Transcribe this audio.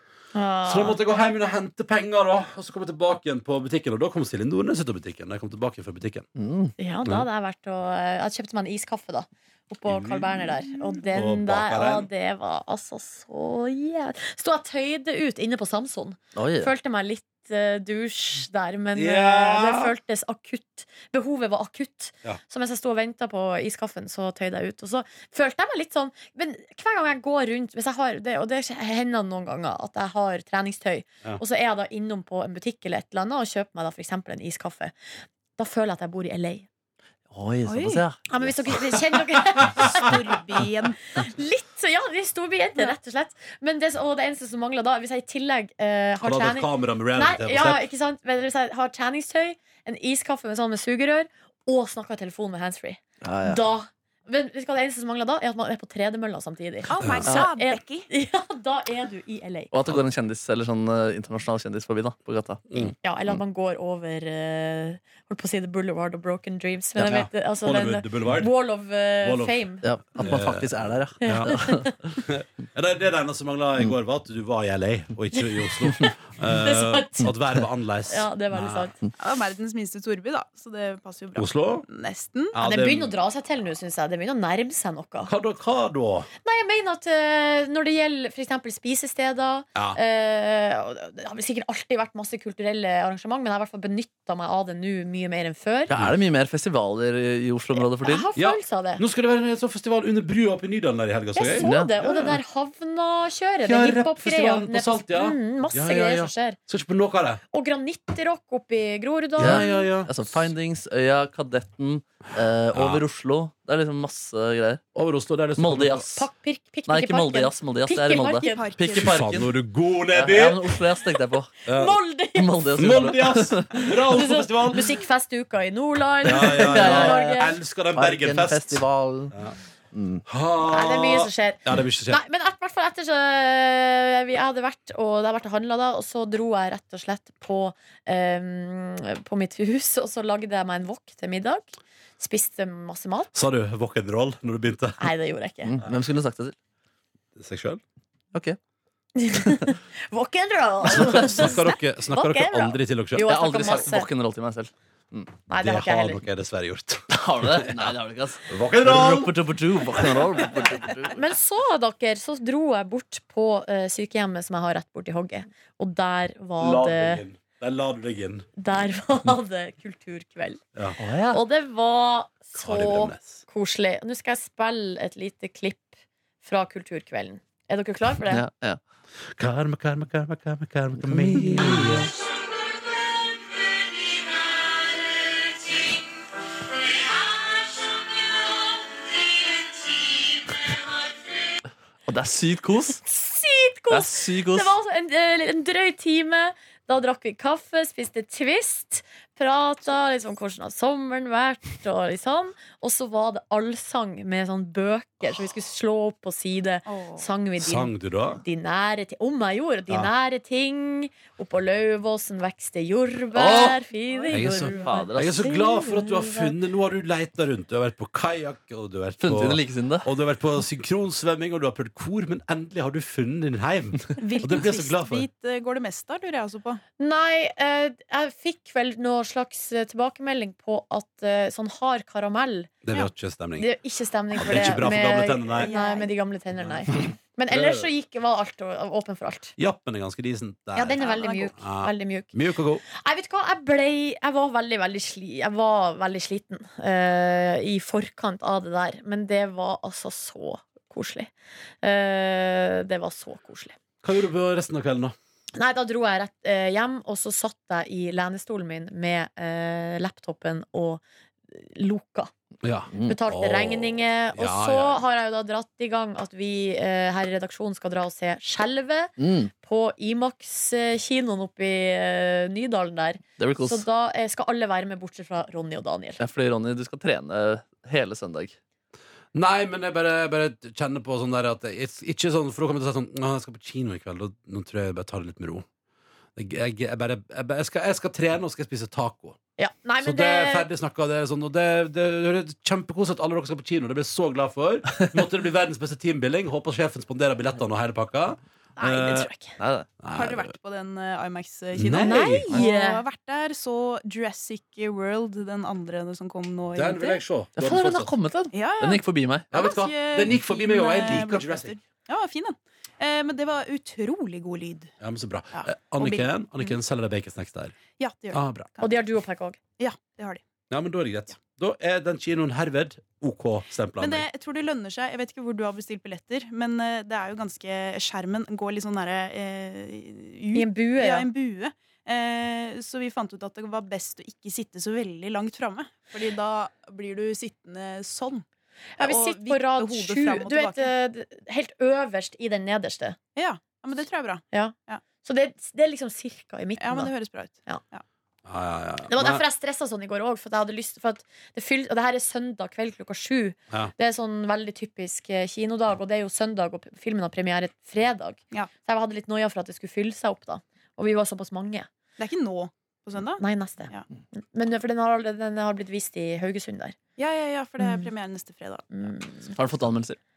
Ah. Så da måtte jeg gå hjem og hente penger, da. Og så kom jeg tilbake igjen på butikken, og da kom Silje Nordnes ut av butikken. Da jeg kom tilbake fra butikken. Mm. Ja, da hadde jeg vært og eh, Jeg kjøpte meg en iskaffe da Oppå Carl Berner der Og den Mm. Og der, baka å, den. det var altså så jævlig Stod jeg og tøyde ut inne på Samson Oi. Følte meg litt uh, douche der Men eh, det Ja. føltes akutt Behovet var akutt Ja. Så mens jeg stod og ventet på iskaffen Så tøyde jeg ut Og så følte jeg meg litt sånn Men hver gang jeg går rundt hvis jeg har, det, Og det hender noen ganger At jeg har treningstøy Ja. Og så er jeg da innom på en butikk eller et eller annet Og kjøper meg da for eksempel en iskaffe Da føler jeg at jeg bor i LA Oi, Oi. såpass, ja. ja, men hvis dere kjenner dere Storbyen. litt Ja, de storbyjenter, rett og slett. Men det, og det eneste som mangler da, hvis jeg i tillegg eh, har Hadde hatt trening kamera med Nei, reality ja, ikke sant? Men Hvis jeg har treningstøy, en iskaffe med, sånn med sugerør og snakker i telefon med handsfree, Ja, ja. da men vet du hva det eneste som mangler da, er at man er på tredemølla samtidig. Ah. Oh my Så god, er- Becky. Ja, Da er du i LA. Og at det går en kjendis eller sånn eh, internasjonal kjendis forbi da, på gata. Mm. Ja, eller Mm. at man går over eh, Holdt på å si The Boulevard og Broken Dreams. Men Ja. jeg vet, altså, den, Hollywood Boulevard. Wall of, eh, Wall of- Fame. Ja, at man faktisk er der, ja. Ja. Ja, det, det eneste som mangla i går, var at du var i LA og ikke i Oslo. Det er Eh, sant. at været var annerledes. Ja, det er veldig Nei. sant. Ja, verdens minste storby, da, så det passer jo bra. Oslo? Nesten. Ja, det begynner å dra seg til nå, syns jeg. Det begynner å nærme seg noe. Hva da? Hva da? Nei, jeg mener at eh, når det gjelder for eksempel spisesteder Ja. eh, og Det har vel sikkert alltid vært masse kulturelle arrangement, men jeg har i hvert fall benytta meg av det nå mye mer enn før. ja. Er det mye mer festivaler i Oslo-området for Jeg tiden? har Ja. følelse av det. Nå skal det være en sånn festival under brua oppe i Nydalen der i helga. så Jeg gøy. så Ja. det, og det der Ja, havnakjøret. den hiphop-greia. rappfestivalen på Salt, ja. Mm, masse Ja, ja, greier ja. som skjer. Skal ikke på noe av det. Og granittrock oppe i Groruddalen. Ja, ja, ja. Altså Findings, Øya, Kadetten, eh, Over Oslo. Det er liksom masse greier. Over Oslo. Der er det Molde Jazz. Pakk- pirk- pikk- Nei, pikk i ikke Molde parken. Jazz. Molde Jazz, det er i Molde. Pikk i parken. Pikk i Fy faen, parken. nå er du god Ja, nedi! ja, men Oslo Jazz tenkte jeg på. Molde! Molde Jazz. i Oslo. Molde Jazz! Bra Oslo-festival! Musikkfestuka i Nordland. Ja, ja, ja. Nord-Norge. Jeg elsker den Bergenfest. Bergenfestivalen. Mm, Nei, det er mye som skjer. Ja, det er mye som skjer. Nei, men et- hvert fall etter så vi, Jeg hadde vært og, det hadde vært og handla, da, og så dro jeg rett og slett på, ehm, på mitt hus, og så lagde jeg meg en wok til middag. Spiste masse mat. Sa du rock'n'roll når du begynte? Nei, det gjorde jeg ikke. Mm, Hvem skulle sagt det til? Seg sjøl? Ok Jeg Wok and roll! Snakker dere, snakker dere Rock'n'roll. aldri til dere sjøl? Jo, jeg har aldri snakka sagt masse. rock'n'roll til meg selv. Nei, det har ikke jeg heller. dere dessverre gjort. Har du det? Nei, det har du ikke. ass Rock'n'roll! Rock'n'roll, rock'n'roll. Men så, dere, så dro jeg bort på eh, sykehjemmet som jeg har rett borti hogget. Og der var, La deg det, inn. Der la du deg inn. der var det kulturkveld. Å, ja. Og det var Kari så Bremnes. koselig. Nå skal jeg spille et lite klipp fra Kulturkvelden. Er dere klar for det? Ja, ja. Karma, karma, karma, karma, karma, karma. Og det er sykt kos. Sykt Det er kos! sykt Det kos. var altså en, eh, en drøy time. Da drakk vi kaffe, spiste Twist, prata liksom hvordan har sommeren vært, og liksom. Og så var det allsang med sånn bøker som vi skulle slå opp på side. Åh. Sang vi din, Sang du da? de nære ting Om jeg gjorde de Ja. nære ting. Oppå Lauvåsen vokste jordbær, fine Jeg er så- jordbær. Fader, ass. Jeg er så glad for at du har funnet Nå har du leita rundt. Du har vært på kajakk, og du har vært Funnet dine på likesinnede. og du har vært på synkronsvømming, og du har prøvd kor, men endelig har du funnet din heim. Og det Hvilken blir jeg så glad for. twist-bit eh, går det mest av, lurer jeg også på. Nei, eh, jeg fikk vel noe slags eh, tilbakemelding på at eh, sånn hard karamell Det var ikke stemning. Det er ikke stemning for det det. er ikke bra for gamle tenner, nei. med de gamle tenner, nei. Men ellers så gikk, var alt å- åpen for alt. Jappen er ganske decent. Der. Ja, den er Ja, veldig den er mjuk. god. Ja. Veldig mjuk. Mjuk og god. Jeg vet hva, jeg ble Jeg var veldig, veldig, sli, jeg var veldig sliten eh, i forkant av det der, men det var altså så koselig. Eh, det var så koselig. Hva gjorde du på resten av kvelden, da? Nei, da dro jeg rett eh, hjem, og så satt jeg i lenestolen min med eh, laptopen og loka. Ja. Mm. Betalte Åh. regninger. Og Ja, så ja, ja. har jeg jo da dratt i gang at vi eh, her i redaksjonen skal dra og se Skjelvet Mm. på Imax-kinoen oppe i eh, Nydalen der. Det blir kos. Så da eh, skal alle være med, bortsett fra Ronny og Daniel. Ja, fordi Ronny, du skal trene hele søndag. Nei, men jeg bare, bare kjenner på sånn der at jeg- Ikke sånn, for da kommer jeg til å si sånn Nå, jeg skal på kino i kveld, og nå tror jeg jeg bare tar det litt med ro. Jeg, jeg, jeg, bare, jeg, bare- jeg, skal, jeg skal trene, og skal jeg spise taco. Ja. Nei, Så men det er det, ferdig snakka. Det er sånn, og det, det, det er kjempekos at alle dere skal på kino. Det blir jeg så glad for. Måtte det bli verdens beste teambuilding. Håper sjefen sponderer billettene og hele pakka. nei, det tror jeg ikke. Nei, det. Har dere vært på den eh, IMAX-kinoen? Nei. Og jeg Nei! har vært der, så Jurassic World, den andre som kom nå i Den vil jeg vinter. se. Ja, faen, den har kommet, den! Ja, ja. Den gikk forbi meg. Ja, vet du hva? Ganske Den gikk forbi meg, og jeg fin, eh, liker Jurassic. blockbuster. Ja, fin den. Eh, Men det var utrolig god lyd. Ja, men så bra. Ja. Eh, Anniken, Anniken selger deg baconsnacks der. Ja, det gjør det. Ah, bra. Og de har duopack òg. Ja, det har de. Ja, men da er det greit. Da er den kinoen herved OK-stempla. Men det, jeg tror det lønner seg. Jeg vet ikke hvor du har bestilt billetter, men eh, det er jo ganske Skjermen går litt sånn nære eh, ut. I en bue, Ja, ja. en bue. Eh, så vi fant ut at det var best å ikke sitte så veldig langt framme. Fordi da blir du sittende sånn. ja vi og sitter på vippe rad hodet sju. fram og Du vet, tilbake. eh, helt øverst i den nederste. Ja, ja, men det tror jeg er bra. Så det, det er liksom cirka i Ja, midten. men da. Det høres bra ut. Ja, ja, ja. Det var Nei, derfor jeg stressa sånn i går òg. For, at jeg hadde lyst- for at det, fyll- og det her er søndag kveld klokka sju. Ja. Det er sånn veldig typisk eh, kinodag, og det er jo søndag, og p- filmen har premiere fredag. Ja. Så jeg hadde litt noia for at det skulle fylle seg opp, da. Og vi var såpass mange. Det er ikke nå på søndag? Nei, neste. Ja. Men for den har, allerede- den har blitt vist i Haugesund der. Ja, ja, ja, for det er Mm. premiere neste fredag. Mm. Har den fått anmeldelser?